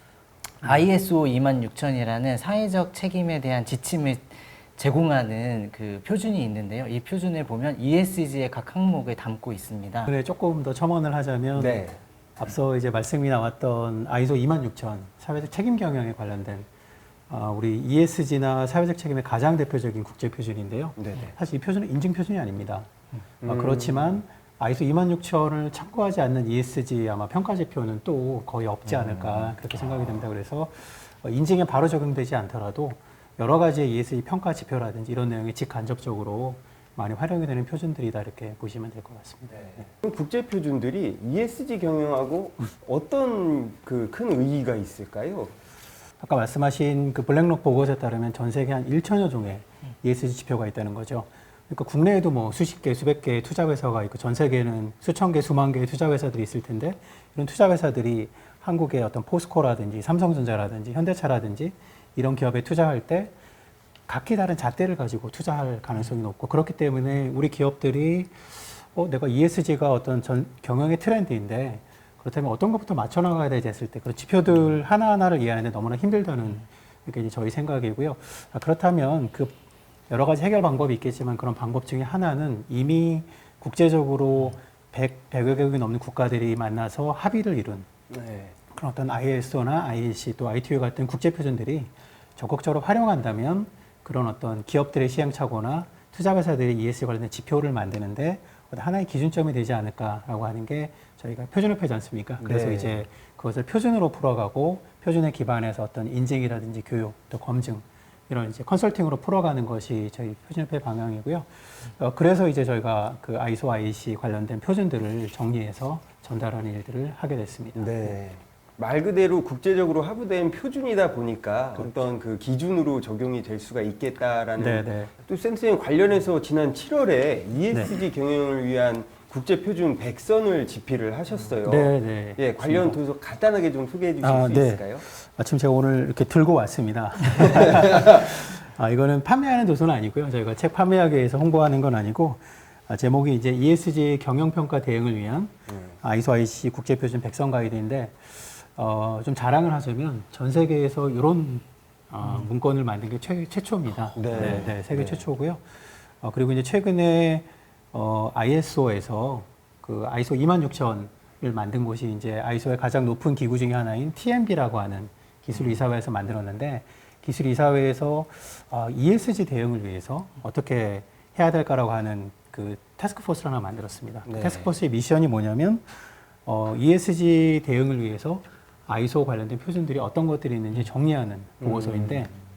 ISO 26000이라는 사회적 책임에 대한 지침을 제공하는 그 표준이 있는데요. 이 표준을 보면 ESG의 각 항목을 담고 있습니다. 그래 조금 더 첨언을 하자면 네. 앞서 이제 말씀이 나왔던 ISO 26000 사회적 책임 경영에 관련된 어, 우리 ESG나 사회적 책임의 가장 대표적인 국제 표준인데요. 네네. 사실 이 표준은 인증 표준이 아닙니다. 어, 음. 그렇지만 ISO 26000을 참고하지 않는 ESG 아마 평가 지표는 또 거의 없지 않을까 그렇게 생각이 됩니다. 그래서 어, 인증에 바로 적용되지 않더라도 여러 가지의 ESG 평가 지표라든지 이런 내용이 직간접적으로 많이 활용이 되는 표준들이다 이렇게 보시면 될 것 같습니다. 네. 그럼 국제 표준들이 ESG 경영하고 어떤 그 큰 의의가 있을까요? 아까 말씀하신 그 블랙록 보고서에 따르면 전 세계 한 1천여 종의 ESG 지표가 있다는 거죠. 그러니까 국내에도 뭐 수십 개, 수백 개의 투자 회사가 있고 전 세계에는 수천 개, 수만 개의 투자 회사들이 있을 텐데 이런 투자 회사들이 한국의 어떤 포스코라든지 삼성전자라든지 현대차라든지 이런 기업에 투자할 때 각기 다른 잣대를 가지고 투자할 가능성이 높고 그렇기 때문에 우리 기업들이 어, 내가 ESG가 어떤 전 경영의 트렌드인데 그렇다면 어떤 것부터 맞춰 나가야 되지 했을 때 그런 지표들 하나하나를 이해하는데 너무나 힘들다는 게 이제 저희 생각이고요. 아, 그렇다면 그 여러 가지 해결 방법이 있겠지만 그런 방법 중에 하나는 이미 국제적으로 100, 100여 개국이 넘는 국가들이 만나서 합의를 이룬 네. 그런 어떤 ISO나 IEC 또 ITU 같은 국제 표준들이 적극적으로 활용한다면 그런 어떤 기업들의 시행착오나 투자 회사들의 ESG 관련된 지표를 만드는데 어떤 하나의 기준점이 되지 않을까라고 하는 게 저희가 표준을 펴지 않습니까? 그래서 네. 이제 그것을 표준으로 풀어가고 표준에 기반해서 어떤 인증이라든지 교육 또 검증 이런 이제 컨설팅으로 풀어가는 것이 저희 표준협회 방향이고요. 어, 그래서 이제 저희가 그 ISO, IEC 관련된 표준들을 정리해서 전달하는 일들을 하게 됐습니다. 네. 말 그대로 국제적으로 하부된 표준이다 보니까 어떤 그 기준으로 적용이 될 수가 있겠다라는 네, 네. 또 센스님 관련해서 지난 7월에 ESG 경영을 위한 국제 표준 100선을 집필을 하셨어요. 네, 네. 예, 관련 도서 간단하게 좀 소개해 주실 아, 수 네. 있을까요? 마침 제가 오늘 이렇게 들고 왔습니다. 아, 이거는 판매하는 도서는 아니고요. 저희가 책 판매하기 위해서 홍보하는 건 아니고 아, 제목이 이제 ESG 경영평가 대응을 위한 음. ISO IC 국제표준 백선 가이드인데 어, 좀 자랑을 하자면 전 세계에서 이런 어, 문건을 만든 게 최, 최초입니다. 네. 네, 세계 네. 최초고요. 어, 그리고 이제 최근에 어, ISO에서 그 ISO 26000을 만든 곳이 이제 ISO의 가장 높은 기구 중에 하나인 TMB라고 하는 기술 이사회에서 만들었는데 기술 이사회에서 어, ESG 대응을 위해서 어떻게 해야 될까라고 하는 그 태스크포스를 하나 만들었습니다. 그 네. 태스크포스의 미션이 뭐냐면 어, ESG 대응을 위해서 아이소 관련된 표준들이 어떤 것들이 있는지 정리하는 보고서인데